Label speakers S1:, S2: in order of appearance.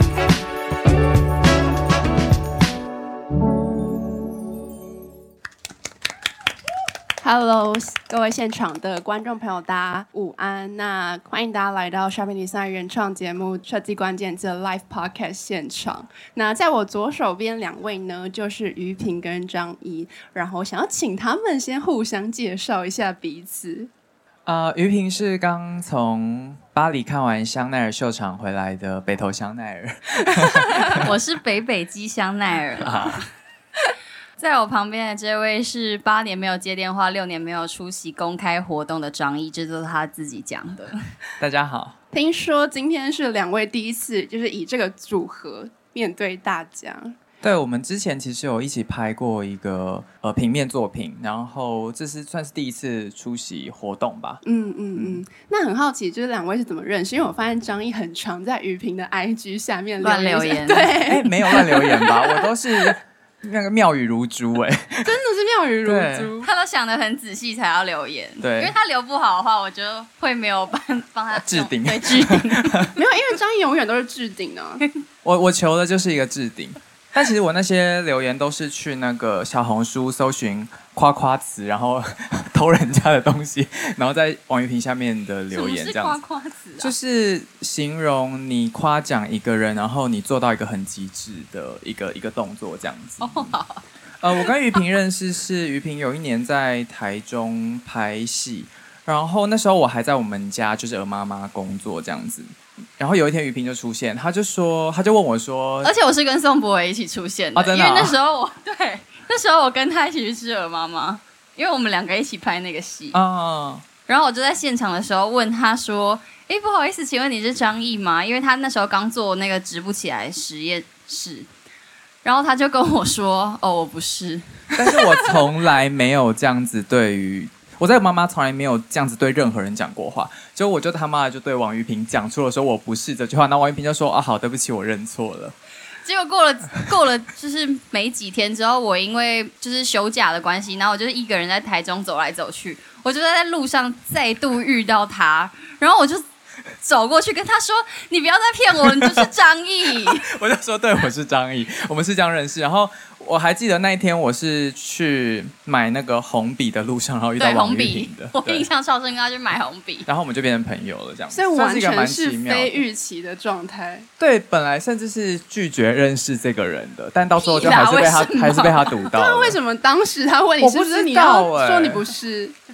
S1: Hello，各位现场的观众朋友，大家午安。那欢迎大家来到 Shopping Design 原创节目设计关键字 Live Podcast 现场。那在我左手边两位呢，就是于平跟张怡。然后想要请他们先互相介绍一下彼此。
S2: 呃，于平是刚从巴黎看完香奈儿秀场回来的北投香奈儿。
S3: 我是北北基香奈儿。啊在我旁边的这位是八年没有接电话、六年没有出席公开活动的张毅，这都是他自己讲的。
S2: 大家好，
S1: 听说今天是两位第一次，就是以这个组合面对大家。
S2: 对，我们之前其实有一起拍过一个呃平面作品，然后这是算是第一次出席活动吧。
S1: 嗯嗯嗯。那很好奇，就是两位是怎么认识？因为我发现张毅很常在于平的 IG 下面
S3: 乱留言。
S1: 对，
S2: 哎，没有乱留言吧？我都是。那个妙语如珠哎，
S1: 真的是妙语如珠。
S3: 他都想得很仔细才要留言，
S2: 对，
S3: 因为他留不好的话，我就会没有帮帮他
S2: 置顶，
S3: 对置顶。
S1: 没有，因为张毅永远都是置顶啊。
S2: 我我求的就是一个置顶。但其实我那些留言都是去那个小红书搜寻夸夸词，然后偷人家的东西，然后在王玉平下面的留言这样子。
S3: 夸夸词啊？
S2: 就是形容你夸奖一个人，然后你做到一个很极致的一个一个动作这样子。哦，好。呃，我跟于平认识是于平有一年在台中拍戏，然后那时候我还在我们家就是鹅妈妈工作这样子。然后有一天，于平就出现，他就说，他就问我说，
S3: 而且我是跟宋博伟一起出现的，
S2: 啊真的啊、
S3: 因为那时候我对那时候我跟他一起去吃鹅妈妈，因为我们两个一起拍那个戏哦。然后我就在现场的时候问他说：“哎，不好意思，请问你是张毅吗？”因为他那时候刚做那个直不起来实验室，然后他就跟我说：“哦，我不是。”
S2: 但是我从来没有这样子对于。我在妈妈从来没有这样子对任何人讲过话，结果我就他妈的就对王玉平讲出了说我不是这句话，那王玉平就说啊好，对不起，我认错了。
S3: 结果过了过了就是没几天之后，我因为就是休假的关系，然后我就是一个人在台中走来走去，我就在在路上再度遇到他，然后我就走过去跟他说：“你不要再骗我，你就是张毅。”
S2: 我就说：“对，我是张毅，我们是这样认识。”然后。我还记得那一天，我是去买那个红笔的路上，然后遇到王玉平的。
S3: 我印象超深刻，去买红笔，
S2: 然后我们就变成朋友了，这样子。
S1: 所以完全是非预期的状态。
S2: 对，本来甚至是拒绝认识这个人的，但到时候就还是被他还是被他堵到。
S1: 那为什么当时他问你是不是你要说你不是？